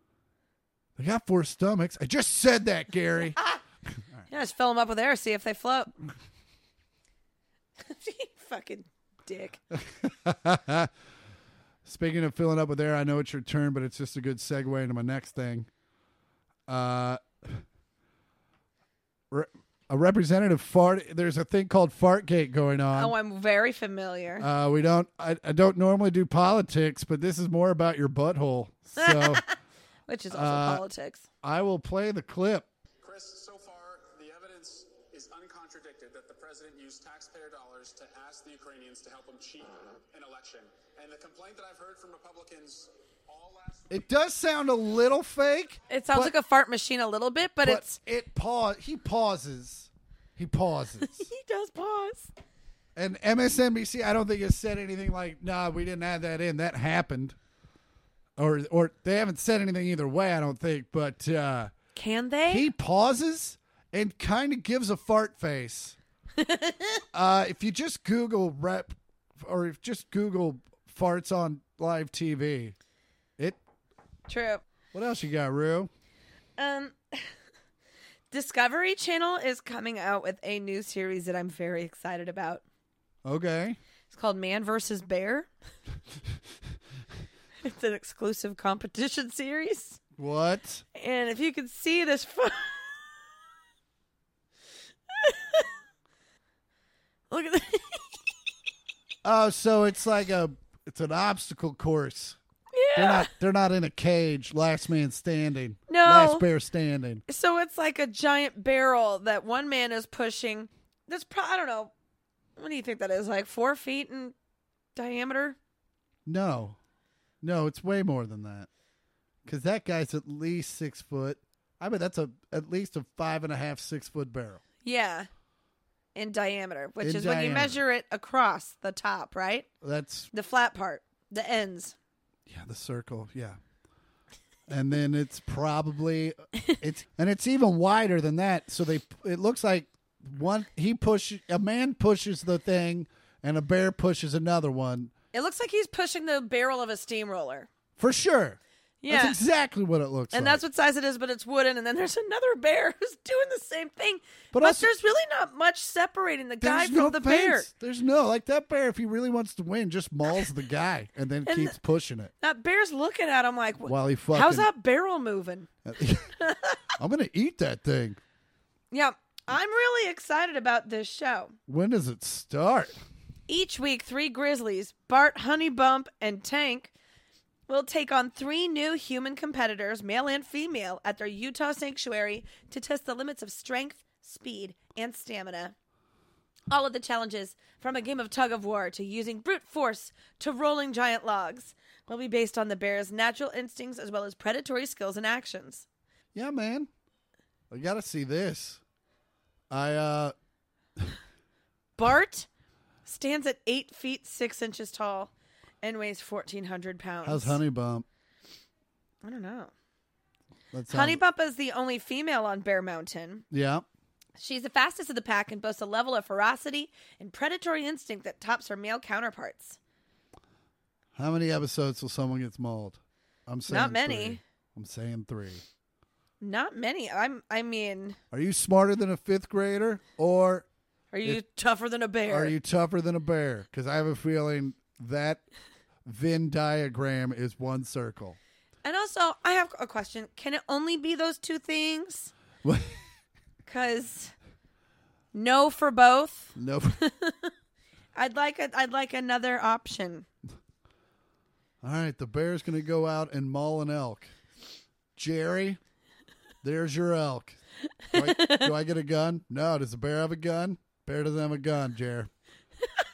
They got four stomachs. I just said that, Gary. Yeah, just fill them up with air, see if they float. You Fucking dick. Um, Speaking of filling up with air, I know it's your turn, but it's just a good segue into my next thing. Uh, re- a representative fart. There's a thing called Fartgate going Oh, on. I'm very familiar. Uh, we don't. I, I don't normally do politics, but this is more about your butthole. So which is also uh, politics. I will play the clip. Chris, so far, the evidence is uncontradicted that the president used taxpayer dollars to ask the Ukrainians to help him cheat an election. And the complaint that I've heard from Republicans all last It does sound a little fake. It sounds but- like a fart machine a little bit, but, but it's it pause. He pauses. He pauses. he does pause. And MSNBC, I don't think has said anything like, "Nah, we didn't add that in. That happened," or or they haven't said anything either way. I don't think. But uh, Can they? he pauses and kind of gives a fart face. uh, if you just Google rep, or if just Google farts on live TV, it. True. What else you got, Rue? Um Discovery Channel is coming out with a new series that I'm very excited about. Okay. It's called Man versus Bear. it's an exclusive competition series. What? And if you can see this far. Look at that. Oh, so it's like a it's an obstacle course. They're Yeah. not they're not in a cage, last man standing. No. Last bear standing. So it's like a giant barrel that one man is pushing. That's pro- I don't know. What do you think that is? Like four feet in diameter? No. No, it's way more than that. Cause that guy's at least six foot. I mean that's a at least a five and a half, six foot barrel. Yeah. In diameter, which In is when you diameter. measure it across the top, right? That's The flat part, the ends. yeah, the circle. Yeah. And then it's probably it's and it's even wider than that. So they it looks like one he push a man pushes the thing and a bear pushes another one It looks like he's pushing the barrel of a steamroller. For sure. Yeah. That's exactly what it looks and like. that's what size it is, but it's wooden. And then there's another bear who's doing the same thing. But, But also- there's really not much separating the guy There's from no the fence. bear. There's no like that bear if he really wants to win just mauls the guy and then And keeps pushing it. That bear's looking at him like, While he fucking- how's that barrel moving? I'm going to eat that thing. Yeah, I'm really excited about this show. When does it start? Each week, three grizzlies, Bart, Honeybump, and Tank, will take on three new human competitors, male and female, at their Utah sanctuary to test the limits of strength, speed, and stamina. All of the challenges, from a game of tug of war to using brute force to rolling giant logs, will be based on the bear's natural instincts as well as predatory skills and actions. Yeah, man. I got to see this. I uh Bart stands at eight feet six inches tall and weighs fourteen hundred pounds. how's Honey Bump? I don't know. That sounds- Honey Bump is the only female on Bear Mountain. Yeah. She's the fastest of the pack and boasts a level of ferocity and predatory instinct that tops her male counterparts. How many episodes will someone gets mauled? I'm saying many. three. I'm saying 3. Not many. I'm. I mean, Are you smarter than a 5th grader or are you tougher than a bear? Are you tougher than a bear? Because I have a feeling that Venn diagram is one circle. And also, I have a question. Can it only be those two things? Because no for both. nope. I'd like a, I'd like another option. All right, the bear's going to go out and maul an elk. Jerry, there's your elk. Do I, do I get a gun? No. Does the bear have a gun? Bear doesn't have a gun, Jerry.